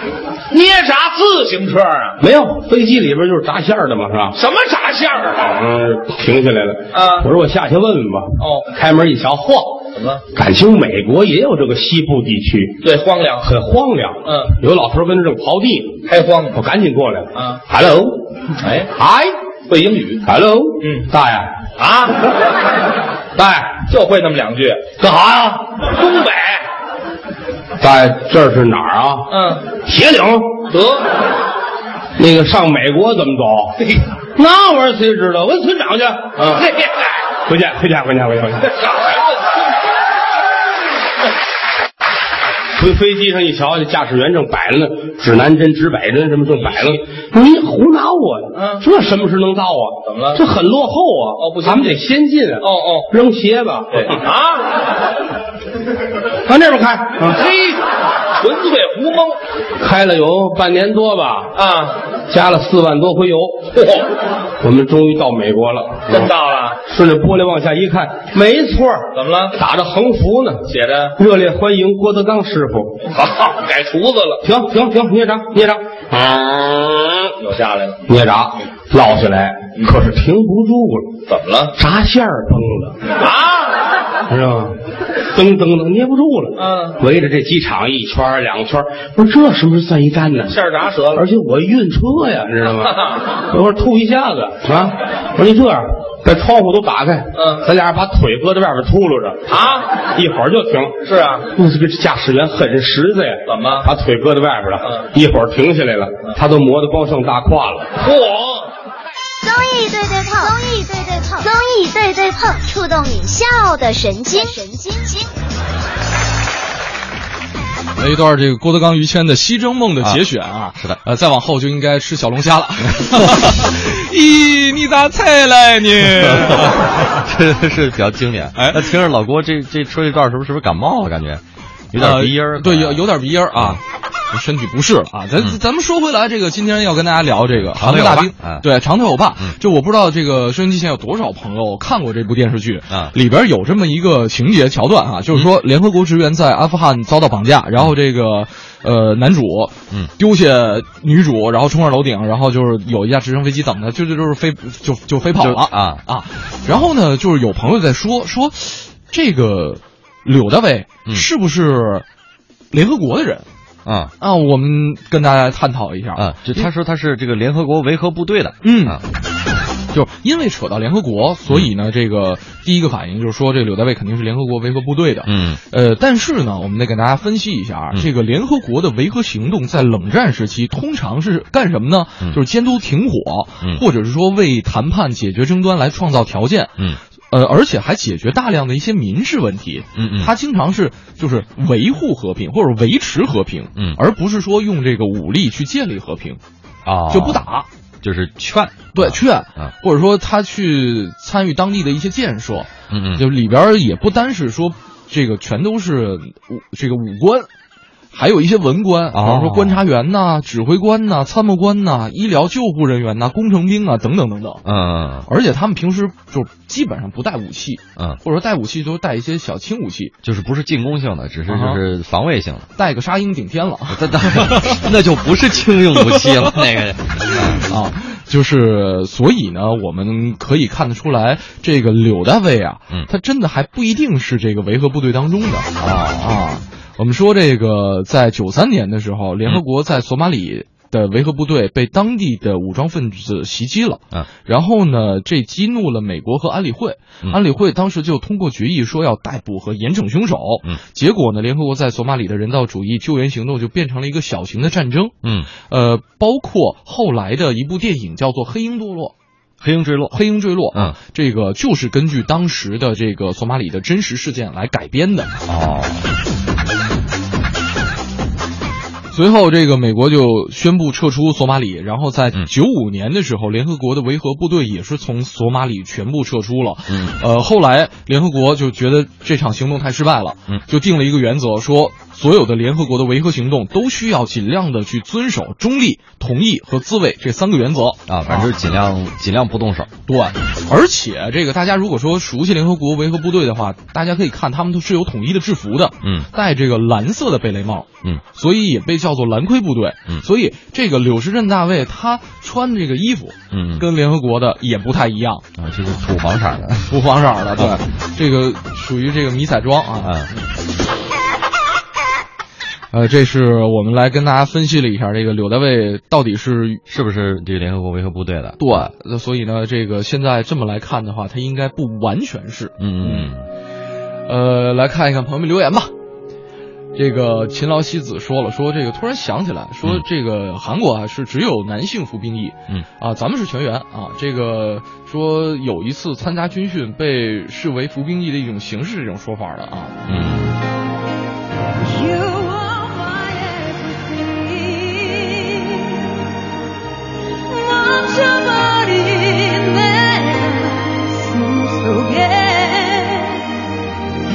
捏闸自行车啊？没有，飞机里边就是闸线儿的嘛，是吧？什么闸线儿啊？嗯，停下来了。啊我说我下去问问吧。哦，开门一瞧，嚯，怎么？感情美国也有这个西部地区，对，荒凉，很荒凉。嗯，有老头跟那正刨地呢，开荒我赶紧过来了。啊，Hello，哎嗨会英语，Hello，嗯大爷，啊？ 大就会那么两句。爷，干啥呀？ 东北，大爷，这是哪儿啊？嗯，铁岭。 得，那个上美国怎么 走？那玩意儿谁知道？问村长去。嗯，嗯，回见，回见，回见，回见，回见。哎回飞机上一瞧，这驾驶员正摆着呢，指南针、指北针什么正摆着呢。你胡闹啊！嗯这什么时候能到啊？怎么了这很落后啊！哦不行咱们得先进啊！哦哦，扔鞋吧！对啊， 往那边开。啊嘿，纯粹胡蒙开了有半年多吧，啊！加了四万多回油，嚯，我们终于到美国 了。嗯真到了，顺着玻璃往下一看，没错儿，怎么了？打着横幅呢，写着热烈欢迎郭德纲师傅。好，改厨子了，停停停，捏闸捏闸，又下来了，捏闸，落下来，嗯可是停不住了，怎么了？闸线儿崩了，啊，知道吗？噔噔噔，捏不住了。嗯，围着这机场一圈儿两圈儿，我说这什么时候算一站呢？馅儿炸折了而且我晕车呀，你知道 吗？我说吐一下子啊！我说你这样，把窗户都打开，嗯咱俩把腿搁在外边秃噜着，啊！一会儿就停。是啊，那这个驾驶员很实在呀，怎么把腿搁在外边了？嗯一会儿停下来了，他都磨得光剩大胯了。嚯，综艺对对碰，综艺对对碰，综艺对对碰，触动你笑的神经，神经经。来一段这个郭德纲、于谦的《西征梦》的节选啊，是的呃，再往后就应该吃小龙虾了。 咦，你咋才来呢？这 是比较经典。哎那听着老郭这这说这段儿，是不是是不是感冒了？感觉有点鼻音儿、呃对，有有点点鼻音儿啊，身体不适了啊。咱、咱们说回来，这个今天要跟大家聊这个韩长腿国大欧巴兵，嗯对长腿欧巴。嗯就我不知道这个收音机前有多少朋友看过这部电视剧，嗯里边有这么一个情节桥段啊，就是说联合国职员在阿富汗遭到绑架，然后这个。呃，男主嗯丢下女主，然后冲上楼顶，然后就是有一架直升飞机等他，就就就是飞就就飞跑就了啊啊！然后呢，就是有朋友在说说，这个柳大伟嗯是不是联合国的人啊啊？我们跟大家探讨一下啊！就他说他是这个联合国维和部队的，嗯啊就是因为扯到联合国，所以呢，这个第一个反应就是说，这个柳大卫肯定是联合国维和部队的。嗯呃，但是呢，我们得给大家分析一下啊，嗯这个联合国的维和行动在冷战时期通常是干什么呢？嗯就是监督停火，嗯或者是说为谈判解决争端来创造条件。嗯呃，而且还解决大量的一些民事问题。嗯嗯他经常是就是维护和平或者维持和平，嗯而不是说用这个武力去建立和平，啊就不，打。就是劝，对，劝啊，或者说他去参与当地的一些建设，嗯嗯，就里边儿也不单是说这个全都是武这个武官，还有一些文官，比哦方说观察员呐、指挥官呐、参谋官呐、医疗救护人员呐、工程兵啊等等等等。嗯而且他们平时就基本上不带武器，嗯，或者说带武器都带一些小轻武器，就是不是进攻性的，只是啊就是防卫 性的。带个沙鹰顶天了。 那那那就不是轻用武器了，那个 啊，就是所以呢，我们可以看得出来，这个柳大卫啊，嗯他真的还不一定是这个维和部队当中的 啊啊。我们说这个，在九三年的时候，联嗯合国在索马里的维和部队被当地的武装分子袭击了，嗯，然后呢，这激怒了美国和安理会，嗯安理会当时就通过决议说要逮捕和严惩凶手，嗯，结果呢，联合国在索马里的人道主义救援行动就变成了一个小型的战争，嗯，呃，包括后来的一部电影叫做《黑鹰堕落》。黑鹰坠落，黑鹰坠落，嗯，这个就是根据当时的这个索马里的真实事件来改编的。哦，随后，这个美国就宣布撤出索马里，然后在嗯九五年的时候，联合国的维和部队也是从索马里全部撤出了。嗯呃，后来联合国就觉得这场行动太失败了，嗯就定了一个原则，说所有的联合国的维和行动都需要尽量的去遵守中立、同意和自卫这三个原则啊，反正就是尽量尽量不动手，对，而且这个大家如果说熟悉联合国维和部队的话，大家可以看他们都是有统一的制服的，嗯戴这个蓝色的贝雷帽，嗯，所以也被叫做蓝盔部队。嗯所以这个柳石镇大卫他穿这个衣服嗯，跟联合国的也不太一样，啊，这是土房产的， 啊土黄色 儿的，对，这个属于这个迷彩装啊。嗯呃，这是我们来跟大家分析了一下这个柳大卫到底是。是不是这个联合国维和部队的？对，那所以呢，这个现在这么来看的话，他应该不完全是。嗯呃，来看一看朋友们留言吧。这个勤劳西子说了，说这个突然想起来，说嗯这个韩国啊是只有男性服兵役，嗯啊，咱们是全员啊。这个说有一次参加军训被视为服兵役的一种形式，这种说法的啊。嗯嗯， You are my everything. Want somebody that seems to get